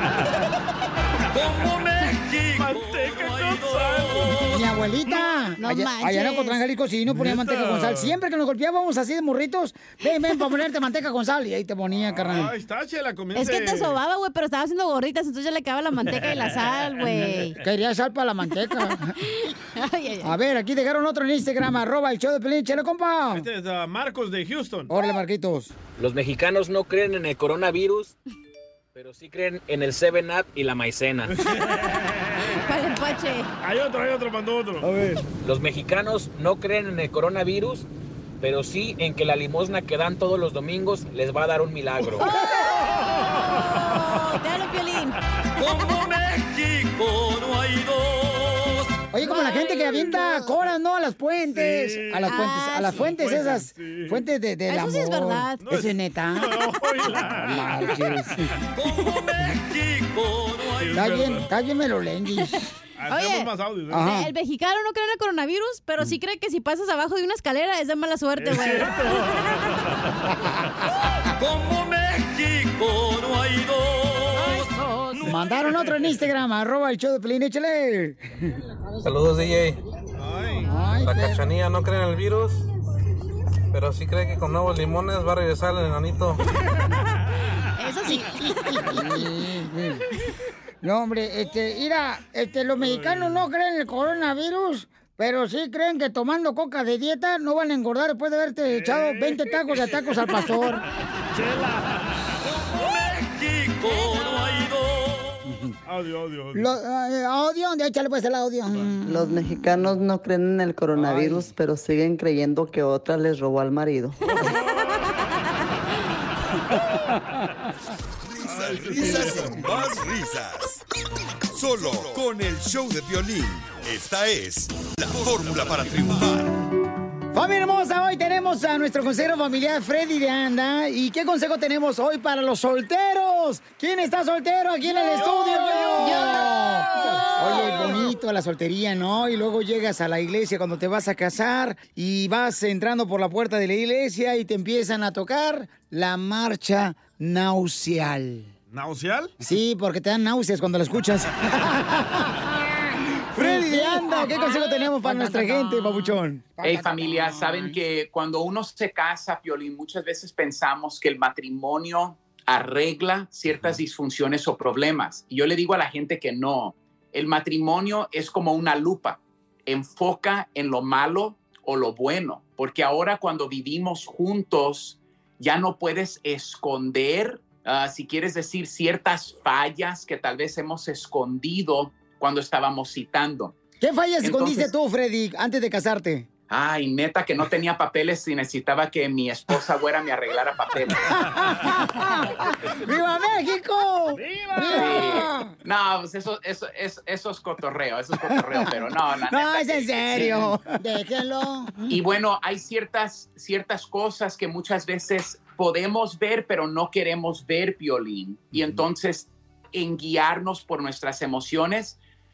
Como México hay dos. Mi abuelita, No allá, allá en Ocotlán, Jalisco, sí, no ponía manteca con sal. Siempre que nos golpeábamos así de morritos, ven, ven, para ponerte manteca con sal. Y ahí te ponía, carnal. Ahí está, chela, comienza. Es que te sobaba, güey, pero estaba haciendo gorditas, entonces ya le acaba la manteca y la sal, güey. Quería sal para la manteca. Ay, ay, ay. A ver, aquí dejaron otro en Instagram, arroba el show de Pelín. Chale, compa. Este es Marcos de Houston. Órale, Marquitos. Los mexicanos no creen en el coronavirus, pero sí creen en el 7-Up y la maicena. Para el pache. Hay otro, hay otro, mandó otro. A ver. Los mexicanos no creen en el coronavirus, pero sí en que la limosna que dan todos los domingos les va a dar un milagro. ¡Oh! Te hablo, Piolín. Oye, como la gente que avienta coras, ¿no? A las puentes. Sí. A las puentes, Ah, a las sí. fuentes Fuentes, esas. sí. Fuentes de, del Eso amor. sí es verdad. No, ¿Eso es neta? Como México no hay Es Está bien, está bien melolenguis. Oye. más audios. ¿eh? El mexicano no cree en el coronavirus, pero sí cree que si pasas abajo de una escalera es de mala suerte, güey. Como México. Mandaron otro en Instagram, arroba el show de Pelín, échale. Saludos, DJ. Ay, La cachanilla no cree en el virus, pero sí cree que con nuevos limones va a regresar el enanito. Eso sí. No, hombre, este, mira, este, los mexicanos no creen en el coronavirus, pero sí creen que tomando coca de dieta no van a engordar después de haberte echado 20 tacos de tacos al pastor. Como Audio, audio, audio. Lo, eh, audio, de échale pues el audio. Mm. Los mexicanos no creen en el coronavirus, pero siguen creyendo que otra les robó al marido. Risas, risas y más risas. Solo con el show de violín. Esta es la fórmula para triunfar. Familia hermosa, hoy tenemos a nuestro consejero familiar Freddy de Anda. ¿Y qué consejo tenemos hoy para los solteros? ¿Quién está soltero aquí en el estudio? Oye, bonito la soltería, ¿no? Y luego llegas a la iglesia cuando te vas a casar y vas entrando por la puerta de la iglesia y te empiezan a tocar la marcha nauseal. ¿Nauseal? Sí, porque te dan náuseas cuando la escuchas. Anda, ¿qué consejo tenemos para nuestra gente, papuchón? Hey familia, saben que cuando uno se casa, Piolín, muchas veces pensamos que el matrimonio arregla ciertas disfunciones o problemas. Y yo le digo a la gente que no. El matrimonio es como una lupa. Enfoca en lo malo o lo bueno. Porque ahora cuando vivimos juntos, ya no puedes esconder, ah, si quieres decir, ciertas fallas que tal vez hemos escondido cuando estábamos citando. ¿Qué fallas escondiste tú, Freddy, antes de casarte? Ay, neta, que no tenía papeles y necesitaba que mi esposa güera me arreglara papeles. ¡Viva México! Sí. No, pues eso, eso, eso, eso es cotorreo, eso es cotorreo, pero no, la No, neta es que en sí. serio. Déjenlo. Y bueno, hay ciertas, ciertas cosas que muchas veces podemos ver, pero no queremos ver, Piolín. Y entonces, en guiarnos por nuestras emociones,